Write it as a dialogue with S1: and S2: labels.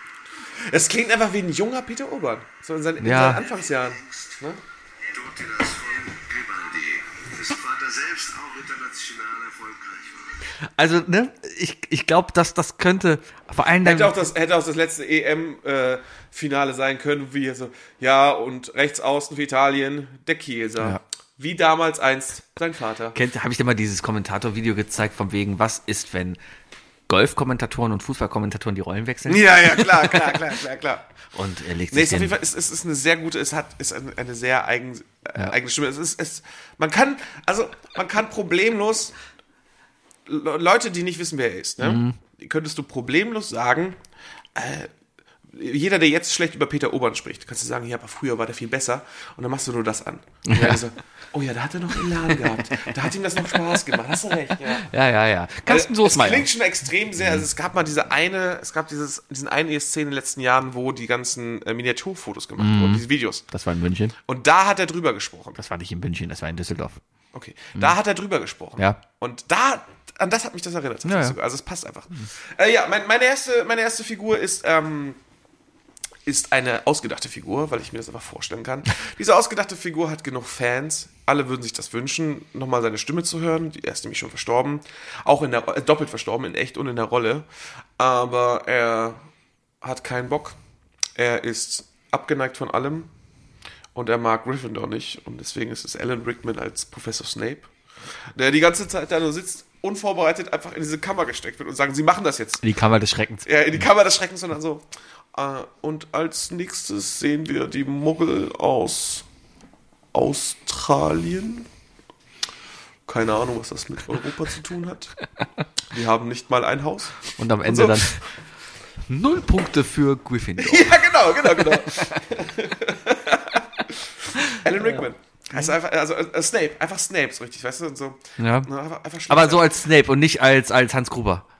S1: Es klingt einfach wie ein junger Peter Urban. So in seinen, in
S2: Ja.
S1: seinen Anfangsjahren. Ne?
S3: Dutinas von Grimaldi, dessen Vater selbst auch international erfolgreich war.
S2: Also, ne, ich, ich glaube, dass das könnte vor allem
S1: Hätte, auch
S2: dann.
S1: das, hätte auch das letzte E EM-Finale sein können, wie so, ja, und rechts außen für Italien, der Chiesa.
S2: Ja.
S1: Wie damals einst sein Vater.
S2: Kennt, habe ich dir mal dieses Kommentatorvideo gezeigt, von wegen, was ist, wenn Golfkommentatoren und Fußballkommentatoren die Rollen wechseln?
S1: Ja, ja, klar, klar, klar, klar, klar.
S2: Und er legt sich
S1: Nee, ist auf
S2: den,
S1: jeden Fall, es ist, ist eine sehr gute, es hat, ist ein- eine sehr eigen, äh, eigene Stimme. Es ist, es, man kann, also, man kann problemlos, Le- Leute, die nicht wissen, wer er ist, ne? Die könntest du problemlos sagen, jeder, der jetzt schlecht über Peter Obern spricht, kannst du sagen, ja, aber früher war der viel besser. Und dann machst du nur das an. Und dann so, oh ja, da hat er noch Elan gehabt. Da hat ihm das noch Spaß gemacht. Hast du recht, ja.
S2: Ja, ja, ja. Carsten
S1: Also, Es
S2: Soßmeier.
S1: klingt schon extrem sehr. Also es gab mal diese eine, es gab dieses, diesen einen ESC in den letzten Jahren, wo die ganzen äh, Miniaturfotos gemacht wurden, diese Videos.
S2: Das war in München.
S1: Und da hat er drüber gesprochen.
S2: Das war nicht in München, das war in Düsseldorf.
S1: Okay. Da hat er drüber gesprochen.
S2: Hm. Ja.
S1: Und da, an das hat mich das erinnert.
S2: Ja, Hm. ja.
S1: sogar. Also es passt einfach. Äh, ja, mein, meine, erste, meine erste Figur ist, ähm, ist eine ausgedachte Figur, weil ich mir das einfach vorstellen kann. Diese ausgedachte Figur hat genug Fans. Alle würden sich das wünschen, nochmal seine Stimme zu hören. Er ist nämlich schon verstorben. Auch in der, Ro- äh, doppelt verstorben, in echt und in der Rolle. Aber er hat keinen Bock. Er ist abgeneigt von allem. Und er mag Gryffindor nicht. Und deswegen ist es Alan Rickman als Professor Snape, der die ganze Zeit da nur sitzt, unvorbereitet einfach in diese Kammer gesteckt wird und sagen, sie machen das jetzt.
S2: Die Kammer des Schreckens.
S1: Ja, in die Kammer des Schreckens und dann so. Äh, und als nächstes sehen wir die Muggel aus Australien. Keine Ahnung, was das mit Europa zu tun hat. Die haben nicht mal ein Haus.
S2: Und am Ende
S1: so.
S2: dann null Punkte für Gryffindor.
S1: Ja, genau, genau, genau. Alan Rickman. Heißt einfach, also äh, Snape, einfach Snape, so richtig, weißt du? Und so.
S2: Ja.
S1: Na, Einfach, einfach
S2: Aber so als Snape und nicht als, als Hans Gruber.